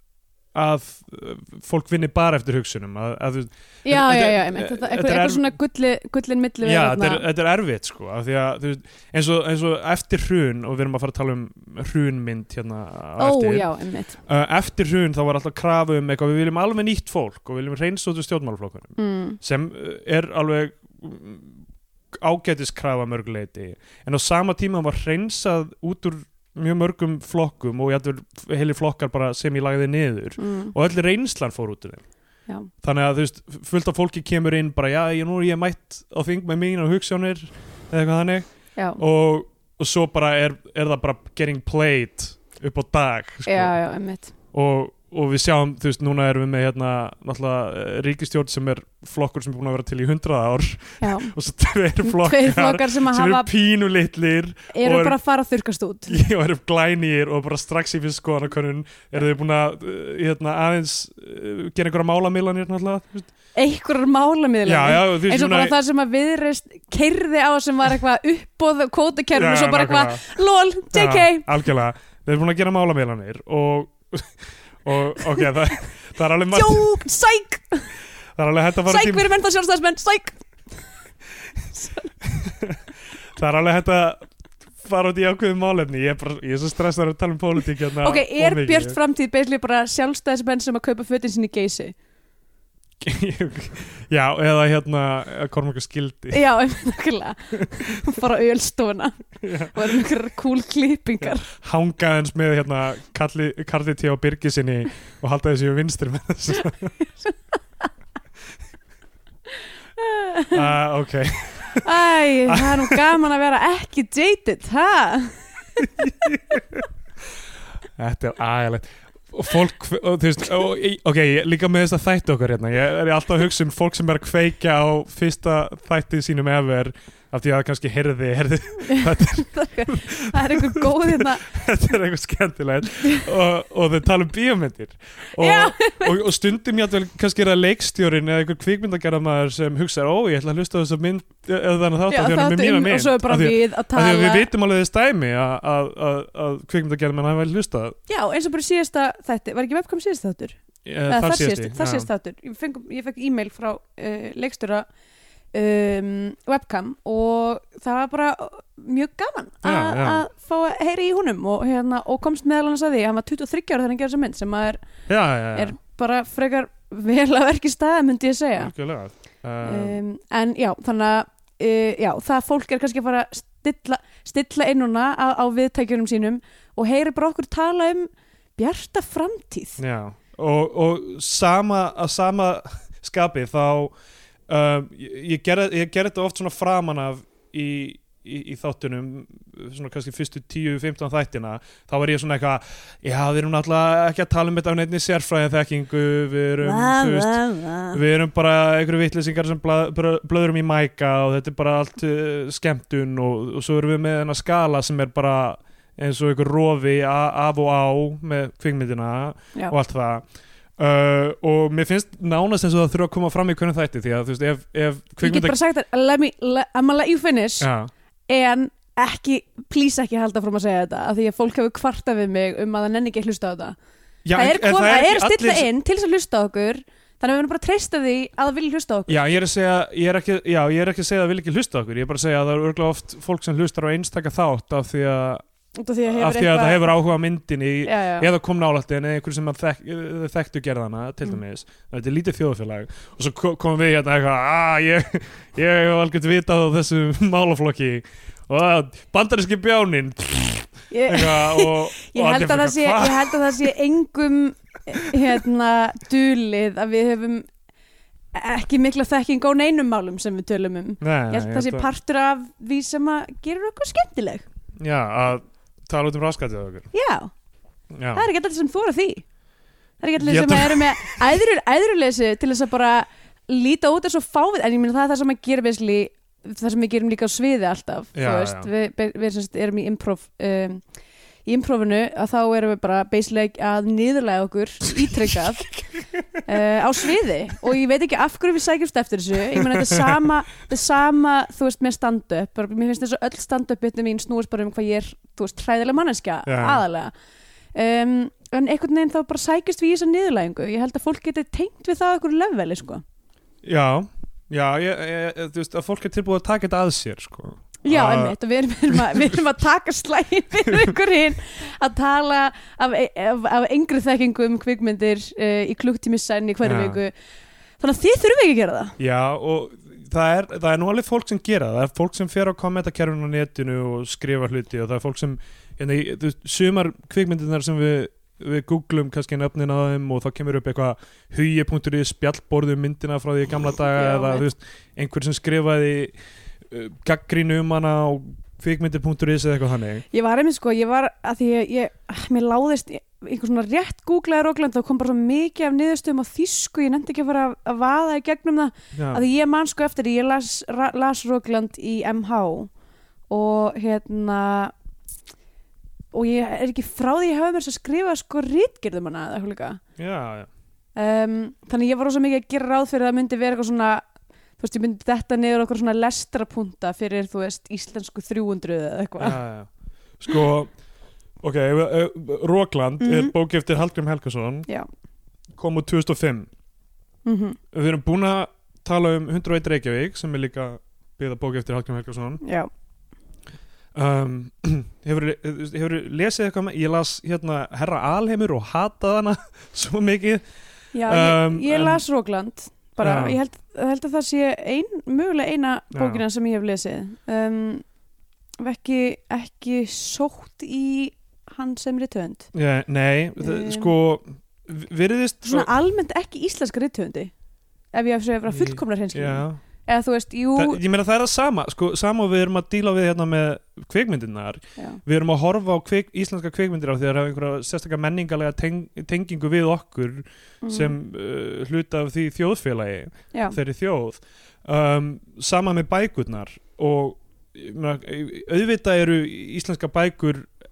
að eh, fólk vinni bara eftir hugsunum að, að, þú- já, Þetta- já, já, þetta- einmitt, þetta- þetta eitthvað er- eitthvað svona gulli, gullin milli já, þetta hérna. er, þetta er erfitt sko, af því að, þú veist, eins, og, eins og eftir hrun og við erum að fara að tala um hrunmynd hérna á ó, eftir já, einmitt, Eh, eftir hrun þá var alltaf krafa um eitthvað við viljum alveg nýtt fólk og við viljum reynst út úr stjórnmálaflokkunum mm. sem eh, er alveg mm, ágætiskrafa mörguleiti en á sama tíma var hreinsað út úr mjög mörgum flokkum og jættur heilir flokkar bara sem ég lagði niður Mm, og öll reynslan fór út úr þeim já. þannig að þú veist, fullt af fólki kemur inn bara já, ég, nú er ég mætt á þing með mín og hugssjónir eða eitthvað þannig Já. og, og svo bara er, er það bara getting played upp á dag sko já, já, einmitt og, og við sjáum, þú veist, núna erum við með hérna, náttúrulega eh, ríkistjórn sem er flokkur sem er búin að vera til í 100 ár já. og svo tveir flokkar, Tveir flokkar sem, að sem eru hafa, pínu litlir og eru eru- bara að fara að þurkast út og eru glænýr og bara strax í fyrst skoðanakönnun eru þau búin að eh, hérna, aðeins eh, gera einhverja málamilanir náttúrulega þú veist? einhverjar málamiðlega já, já, þú veist, eins og svona- bara það sem að viðreist keirði á sem var eitthvað uppbóð Já, kvótakerfum og svo bara eitthvað nákvæmlega. lol, JK Já, algjörlega, þau eru búin að gera málamilanir og, og ok, það, það er alveg margt- Jók, sæk, það er alveg hægt að fara sæk, við erum ennþá sjálfstæðismenn, sæk Það er alveg hægt að fara út í ákveðum málefni Ég er, bara, ég er svo stressaður að tala um pólitík hérna Ok, er of mikið. Björt framtíð beislega bara sjálfstæðismenn sem að kaupa fötin sinni í geysi Já, eða hérna Kormáka skildi Já, einhverjulega Fara á ölstofuna og erum einhverjar cool klippingar Hanga eins með hérna Karli, Karli T. og Birgi sinni og halda þessi við vinstri með þessu uh, Ok, Æ, það er nú gaman að vera ekki dated, ha? þetta er aðeinslegt og fólk, og, þú veist, og, ok, ég, líka með þess að þætti okkar hérna, ég er alltaf að hugsa um fólk sem er að kveikja á fyrsta þætti sínum efer, af því að kannski heyrði, heyrði, það er einhver góð hérna þetta er eitthvað skemmtilegt og, og þau tala um bíómyndir og, Já. og, og stundum ég að kannski er það leikstjórin eða einhver kvikmyndagerðamaður sem hugsaður ó ég ætla að hlusta á þess að mynd eða þannig þátt Já, að því hann er þáttu með mína um- mynd og svo er bara Af því, við að af því að tala við vitum alveg þess dæmi að, að, að, að kvikmyndagerðamenn hafa hlustað já, eins og bara síðasta þætti, var ekki webcam síðasta þáttur? eða Eða þar þar síðasti þar síðast þáttur ég fekk, ég fekk e-mail frá uh, leikstura um, webcam og það var bara mjög gaman Já, að já. að fá að heyri í honum og, hérna, og komst meðal hans að því, hann var 23 ára þegar hann gerði þessa mynd sem að er, já, já, já, er bara frekar vel að verki staða myndi ég segja algjörlega uh, um, en já, þannig að uh, já, það fólk er kannski að fara að stilla, stilla innuna á, á viðtækjunum sínum og heyri bara okkur tala um bjarta framtíð Já, og, og sama, að sama skapi þá um, ég, ég gerði ég gerði þetta oft svona framan af í, í, í þáttunum svona kannski fyrstu 10-15 þættina þá var ég svona eitthvað já við erum náttúrulega ekki að tala um þetta af neinni sérfræðin þekkingu við erum, þú veist vá. Við erum bara einhverju vitlýsingar sem blað, blö- blöðrum í mæka og þetta er bara allt uh, skemmtun og, og svo erum við með þennan skala sem er bara eins og einhver rofi a- af og á með kvikmyndina Já. og allt það uh, og mér finnst nánast eins og það þurfa að koma fram í hvernig þætti því að þú veist ef, ef ég get kvikmynda bara sagt þér let me, let, I'm gonna let you finish ja, en ekki, please ekki halda fram að segja þetta af því að fólk hefur kvartað við mig um að það nenni ekki að hlusta á þetta já, það er, en- en kom, það er ekki stilla allir- inn til þess að hlusta á okkur þannig að við erum bara að treysta því að það vilja hlusta á okkur Já, ég er að segja, ég er ekki, já, ég er ekki að segja að það vil ekki hlusta á okkur, ég er bara að segja að það er örgla oft fólk sem hlustar á einstaka þátt af því að, Út af því að, af því að það hefur áhuga á myndinni í, já, já. eða kom nálætti en einhver sem að þek, eh, þekktu gerðana til Mm. dæmis, þetta er lítið þjóðfélag og svo ko- komum við hérna eitthvað að ég, ég hef algjört vitað á þessum málaflokki og að bandaríski bjáninn Ég, eitthvað og, ég, og held að það sé, "Hva?" ég held að það sé engum hérna dulið að við hefum ekki mikla þekking á neinum málum sem við tölum um Nei, nei, ég held að það sé partur af því sem að gerir okkur skemmtileg Já, að tala út um raskatið á okkur já, Já, það er ekki allir sem þóra því það er ekki allir Ég sem eru með æðrur, æðruleysi til þess að bara líta út eins og fávið en ég meina það er það sem að gera vesli það sem við gerum líka á sviði alltaf þú Já, veist, já. við, við, við semst erum í improv um, í improvinu að þá erum við bara basically að niðurlega okkur ítrykkað uh, á sviði og ég veit ekki af hverju við sækjumst eftir þessu ég meina þetta er sama, þetta er sama þú veist með stand-up, Bara- mér finnst þess að öll stand-up bitni mín snúist bara um hvað ég er þú veist hræðilega manneskja Já. aðalega um, en einhvern veginn þá bara sækjumst við í þessa niðurlægingu, ég held að fólk geti tengt við það okkur leveli sko já, já ég, ég, þú veist að fólk er tilbúið að taka þetta að sér sko. Já, Að- einmitt, og við erum, við erum, að, við erum að taka slægin fyrir ykkur hinn að tala af, af, af engri þekkingu um kvikmyndir uh, í klukktími senn í hverju Já. viku Þannig að þið þurfum ekki að gera það Já og það er, það er nú alveg fólk sem gera það, það er fólk sem fer á kommentakerfinu á netinu og skrifa hluti og það er fólk sem, hérna, í- þú veist, sumar kvikmyndirnar sem við, við googlum kannski nöfnin á þeim og þá kemur upp eitthvað hugi.ri spjallborðu myndina frá því í gamla daga Já, eða mitt. þú veist, einhver sem skrifaði uh, gaggrínu um hana og kvikmyndir.is eða eitthvað þannig Ég var einmitt sko, ég var að því ég, ég, ah, mér láðist í- einhver svona rétt googlaði rókland og kom bara svo mikið af niðurstöðum á þýsku, ég nefndi ekki að fara að, að vaða í gegnum það Já, að því ég man sko eftir því, ég las, ra, las Rockland í MH og hérna og ég er ekki frá því ég hafa mér að skrifa sko rítgerðum hana eða eitthvað líka. já, já. um, þannig ég var rosa mikið að gera ráð fyrir að það myndi vera eitthvað svona þú veist ég myndi þetta niður okkur svona lestrapunta fyrir þú veist íslensku 300 eða eitthvað já, já. Sko Ok, eh, Rókland mm er Mhm. bók eftir Hallgrim Helgason Já. kom úr 2005 mm Við erum búin að tala um 101 Reykjavík sem er líka byggða bók eftir Hallgrim Helgason já, um, Hefur hefurðu lesið eitthvað með Ég las hérna Herra Alheimur og hatað hana svo mikið já ég, Um, ég en- las Rockland bara, Já. ég held, held að það sé ein, mögulega eina bókina sem ég hef lesið um, hef ekki, ekki sótt í hann sem rithöfund Já, Nei, Um. um, sko virðist svona almennt ekki íslenska rithöfundi ef ég hef segja að vera fullkomna hreinskilin Já eða þú veist, jú Það, ég meina það er það sama, sko, sama og við erum að díla við hérna með kvikmyndirnar já, við erum að horfa á kvik, íslenska kvikmyndir af því að það er einhverja sérstaklega menningalega teng, tengingu við okkur mm, sem uh, hluta af því þjóðfélagi já, þeirri þjóð um, sama með bækurnar og ég meina, auðvitað eru íslenska bækur